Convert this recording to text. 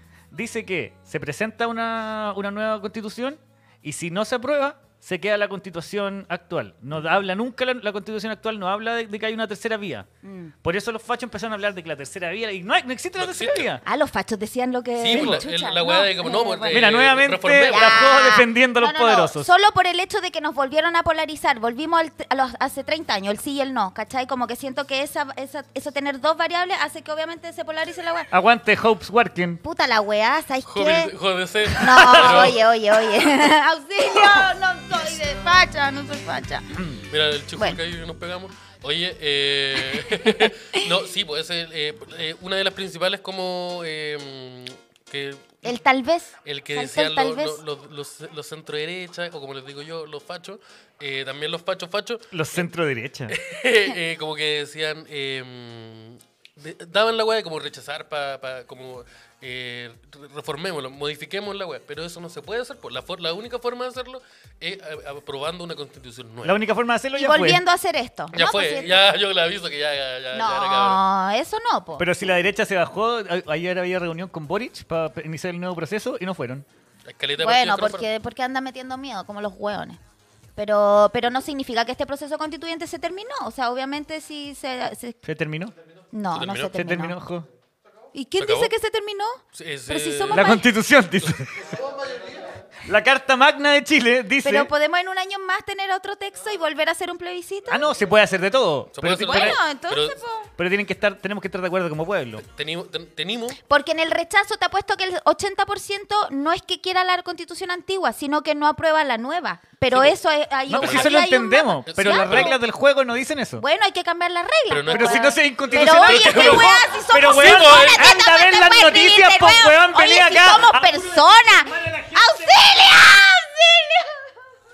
dice que se presenta una, una nueva constitución y si no se aprueba, se queda la constitución actual. No habla nunca, la, la constitución actual no habla de, de que hay una tercera vía. Mm. Por eso los fachos empezaron a hablar de que la tercera vía, y no, hay- no existe la No tercera existe. vía. Ah, los fachos decían lo que... Sí, pues, la- Chucha, el- la weá de como, no, pues, bueno. eh, Mira, nuevamente reformemos. la juego Ah, defendiendo a los poderosos. Solo por el hecho de que nos volvieron a polarizar, volvimos al t- a los, hace 30 años, el sí y el no, ¿cachai? Como que siento que esa, esa- eso tener dos variables hace que obviamente se polarice la weá. Aguante Hope's Working. Puta la weá, ¿sabes Jóvenes- qué? jóvenes, eh. No, Pero, oye, oye, oye. Auxilio, no soy de facha, no soy facha. Mira, el chico Bueno. que ahí nos pegamos. Oye, eh, no, sí, pues ese, eh, eh, una de las principales como eh, que El tal vez. El que Faltó decían el tal los, vez. los, los, los- los centro-derecha, o como les digo yo, los fachos, eh, también los fachos fachos, Los centro derecha. eh, como que decían, eh, de- daban la weá de como rechazar para como eh, re- reformémoslo, modifiquemos la weá. Pero eso no se puede hacer. Por la, for- la única forma de hacerlo es a- aprobando una constitución nueva. La única forma de hacerlo Y ya fue. volviendo a hacer esto. Ya No, fue, pues, sí. ya yo le aviso que ya, ya, ya, ya era cabrón. No, eso no, po. Pero si la derecha se bajó, a- ayer había reunión con Boric para iniciar el nuevo proceso y no fueron. La escaleta de Bueno, partidos que no porque, porque anda metiendo miedo, como los hueones. Pero, pero no significa que este proceso constituyente se terminó. O sea, obviamente sí se... se- ¿Se terminó? no, ¿Se no se terminó? Se Se terminó. terminó, jo. ¿Y quién ¿Se acabó? dice que se terminó? fueron. Es, Pero si eh, somos- La Mamá- constitución dice. La carta magna de Chile dice. Pero pues- podemos en un año más tener otro texto y volver a hacer un plebiscito. Ah, no, se puede hacer de todo. Se puede Pero, hacer ti- de Bueno, Pero- entonces, pero- po. pero tienen que estar, tenemos que estar de acuerdo como pueblo. tenimo- ten- tenimo- Porque en el rechazo te apuesto que el 80% no es que quiera la constitución antigua, sino que no aprueba la nueva. Pero Sí, po. eso es... hay No, un- pues ahí eso lo hay un entendemos. mapa. Pero Ya, las reglas del juego no dicen eso. Bueno, hay que cambiar las reglas. Pero no- po, Pero si weón. no sea inconstitucional. Pero oye, qué weón. weá, si somos Pero weón, personas, ¿qué anda a ver tanto las te puedes noticias, pedirte, pues weón? weón, Oye, vení acá. si somos Ah, personas. muere la gente. ¡Auxilio! ¡Auxilio!